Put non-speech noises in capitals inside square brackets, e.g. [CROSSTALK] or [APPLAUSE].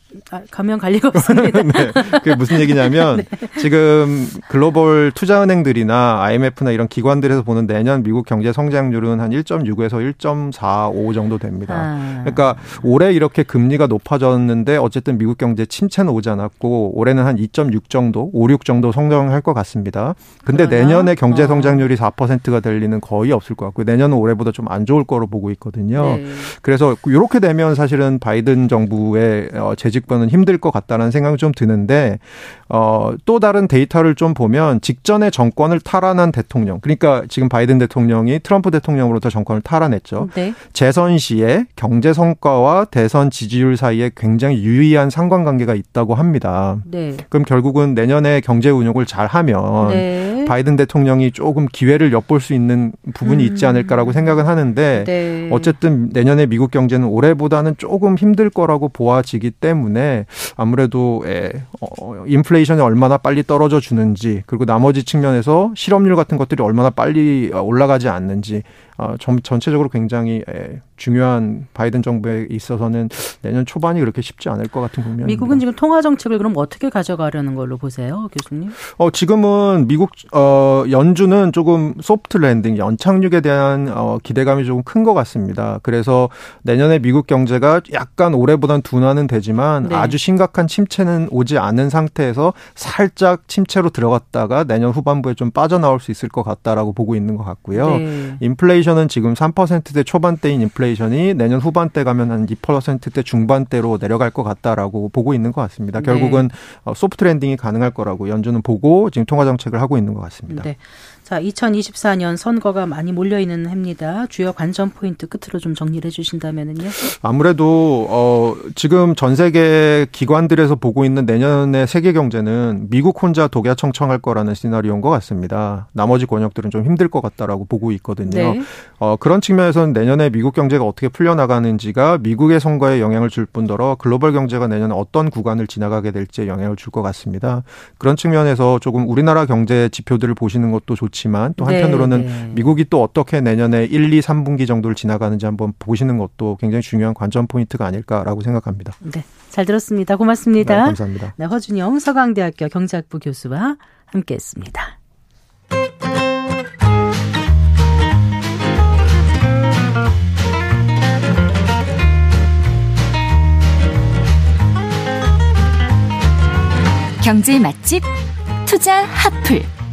아, 가면 갈 리가 없습니다. [LAUGHS] 네. 그게 무슨 얘기냐면 [LAUGHS] 네. 지금 글로벌 투자은행들이나 IMF나 이런 기관들에서 보는 내년 미국 경제 성장률은 한 1.6에서 1.45 정도 됩니다. 아. 그러니까 올해 이렇게 금리가 높아졌는데 어쨌든 미국 경제 침체는 오지 않았고 올해는 한 2.6 정도, 5, 6 정도 성장할 것 같습니다. 근데 그러나? 내년에 경제 어. 성장률이 4%가 될 리는 거의 없을 것 같고요. 내년은 올해보다 좀 안 좋을 거로 보고 있거든요. 네. 그래서 이렇게 되면 사실은 바이든 정부의 어, 재집권은 힘들 것 같다는 생각이 좀 드는데 어, 또 다른 데이터를 좀 보면 직전에 정권을 탈환한 대통령, 그러니까 지금 바이든 대통령이 트럼프 대통령으로부터 정권을 탈환했죠. 네. 재선 시에 경제 성과와 대선 지지율 사이에 굉장히 유의한 상관관계가 있다고 합니다. 네. 그럼 결국은 내년에 경제 운용을 잘 하면 네. 바이든 대통령이 조금 기회를 엿볼 수 있는 부분이 있지 음. 않을까라고 생각은 하는데 네. 어쨌든 내년에 미국 경제는 올해보다는 조금 힘들 거라고 보아지기 때문에 아무래도 에, 어, 인플레이션이 얼마나 빨리 떨어져 주는지 그리고 나머지 측면에서 실업률 같은 것들이 얼마나 빨리 올라가지 않는지 어, 전, 전체적으로 굉장히 에, 중요한 바이든 정부에 있어서는 내년 초반이 그렇게 쉽지 않을 것 같은 국면입니다. 미국은 지금 통화 정책을 그럼 어떻게 가져가려는 걸로 보세요, 교수님? 어, 지금은 미국, 어, 연준은 조금 소프트 랜딩, 연착륙에 대한, 어, 기대감이 조금 큰 것 같습니다. 그래서 내년에 미국 경제가 약간 올해보단 둔화는 되지만 네. 아주 심각한 침체는 오지 않은 상태에서 살짝 침체로 들어갔다가 내년 후반부에 좀 빠져나올 수 있을 것 같다라고 보고 있는 것 같고요. 네. 인플레이션 은 지금 3%대 초반대인 인플레이션이 내년 후반대 가면 한 2%대 중반대로 내려갈 것 같다라고 보고 있는 것 같습니다. 네. 결국은 어, 소프트 랜딩이 가능할 거라고 연준은 보고 지금 통화 정책을 하고 있는 것 같습니다. 네. 자, 2024년 선거가 많이 몰려 있는 해입니다. 주요 관전 포인트 끝으로 좀 정리를 해 주신다면은요. 아무래도 어 지금 전 세계 기관들에서 보고 있는 내년의 세계 경제는 미국 혼자 독야청청할 거라는 시나리오인 것 같습니다. 나머지 권역들은 좀 힘들 것 같다라고 보고 있거든요. 네. 어 그런 측면에서는 내년에 미국 경제가 어떻게 풀려 나가는지가 미국의 선거에 영향을 줄 뿐더러 글로벌 경제가 내년에 어떤 구간을 지나가게 될지에 영향을 줄 것 같습니다. 그런 측면에서 조금 우리나라 경제 지표들을 보시는 것도 좋지 만 또 한편으로는 네, 네. 미국이 또 어떻게 내년에 1, 2, 3분기 정도를 지나가는지 한번 보시는 것도 굉장히 중요한 관전 포인트가 아닐까라고 생각합니다. 네. 잘 들었습니다. 네, 고맙습니다. 감사합니다. 네, 허준영 서강대학교 경제학부 교수와 함께 했습니다. 경제 맛집 투자 핫플.